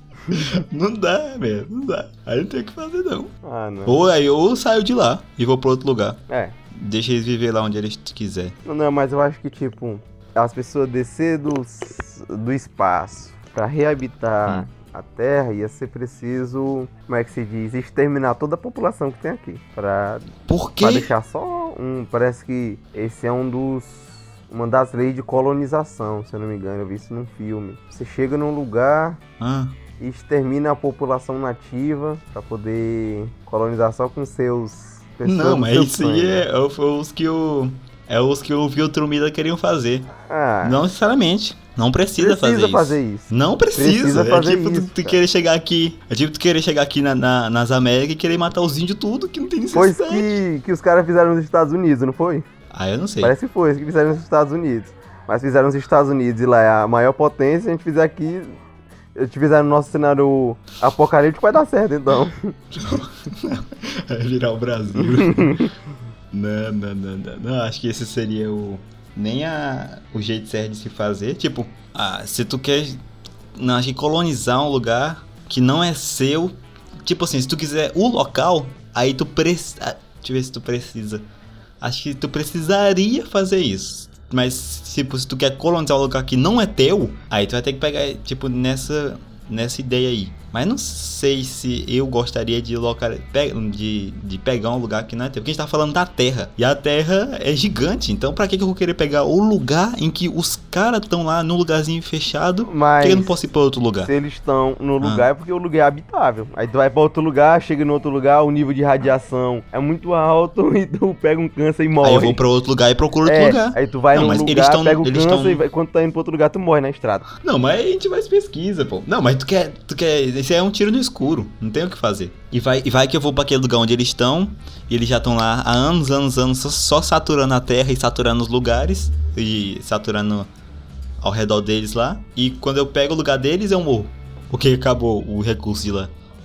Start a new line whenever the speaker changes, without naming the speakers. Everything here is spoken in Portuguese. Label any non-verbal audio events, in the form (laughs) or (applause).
Não dá, velho, não dá. Aí não tem o que fazer não.
Ah, não.
Ou aí eu saio de lá e vou pra outro lugar.
É.
Deixa eles viver lá onde eles quiser.
Não, não, mas eu acho que, tipo, as pessoas descer do, do espaço pra reabitar a Terra ia ser preciso, como é que se diz, exterminar toda a população que tem aqui. Pra,
Por
pra
quê?
deixar só um. Parece que esse é um dos. Uma das leis de colonização, se eu não me engano. Eu vi isso num filme. Você chega num lugar
Ah,
e extermina a população nativa pra poder colonizar só com seus.
não, mas isso aí
sangue.
é, é os que o. É os que o Viltrumida queriam fazer.
Ah,
Não necessariamente. Não precisa,
precisa
fazer,
fazer
isso.
isso.
Não precisa.
Precisa
é
fazer
tipo tu,
isso,
tu
cara.
querer chegar aqui. É tipo tu querer chegar aqui na, na- nas Américas e querer matar os índios tudo, que não tem
Foi
necessidade.
isso que, que os caras fizeram nos Estados Unidos, não foi?
Ah, eu não sei.
Parece que foi que fizeram nos Estados Unidos. Mas fizeram nos Estados Unidos e lá é a maior potência, a gente fizer aqui. A gente fizer no nosso cenário apocalíptico, vai dar certo então. (laughs)
É virar o Brasil. (laughs) não, não, não, não, não. Acho que esse seria o. Nem a, o jeito certo de se fazer. Tipo, ah, se tu quer. Não, acho que colonizar um lugar que não é seu. Tipo assim, se tu quiser o local, aí tu precisa. Deixa eu ver se tu precisa. Acho que tu precisaria fazer isso. Mas, tipo, se tu quer colonizar um lugar que não é teu, aí tu vai ter que pegar, tipo, nessa, nessa ideia aí. Mas não sei se eu gostaria de, local, de, de pegar um lugar que não é teu. Porque a gente tá falando da Terra. E a Terra é gigante. Então, pra que, que eu vou querer pegar o lugar em que os caras estão lá num lugarzinho fechado? Por
Mas
que eu não posso ir pra outro lugar?
se eles estão no
Ah.
lugar é porque o lugar é habitável. Aí tu vai pra outro lugar, chega no outro lugar, o nível de radiação é muito alto (laughs) e tu pega um câncer e morre.
Aí eu vou pra outro lugar e procuro outro
é,
lugar.
Aí tu vai
Não,
num
mas eles
lugar,
tão-
pega o
eles
câncer
tão-
e vai, quando tá indo pro outro lugar, tu morre na estrada.
Não, mas a gente faz pesquisa, pô. Não, mas tu quer. Tu quer. Isso é um tiro no escuro. Não tem o que fazer. E vai, e vai que eu vou pra aquele lugar onde eles estão. E eles já estão lá há anos, anos, anos, só, só saturando a terra e saturando os lugares. E saturando ao redor deles lá. E quando eu pego o lugar deles, eu morro. Porque acabou o recurso de lá.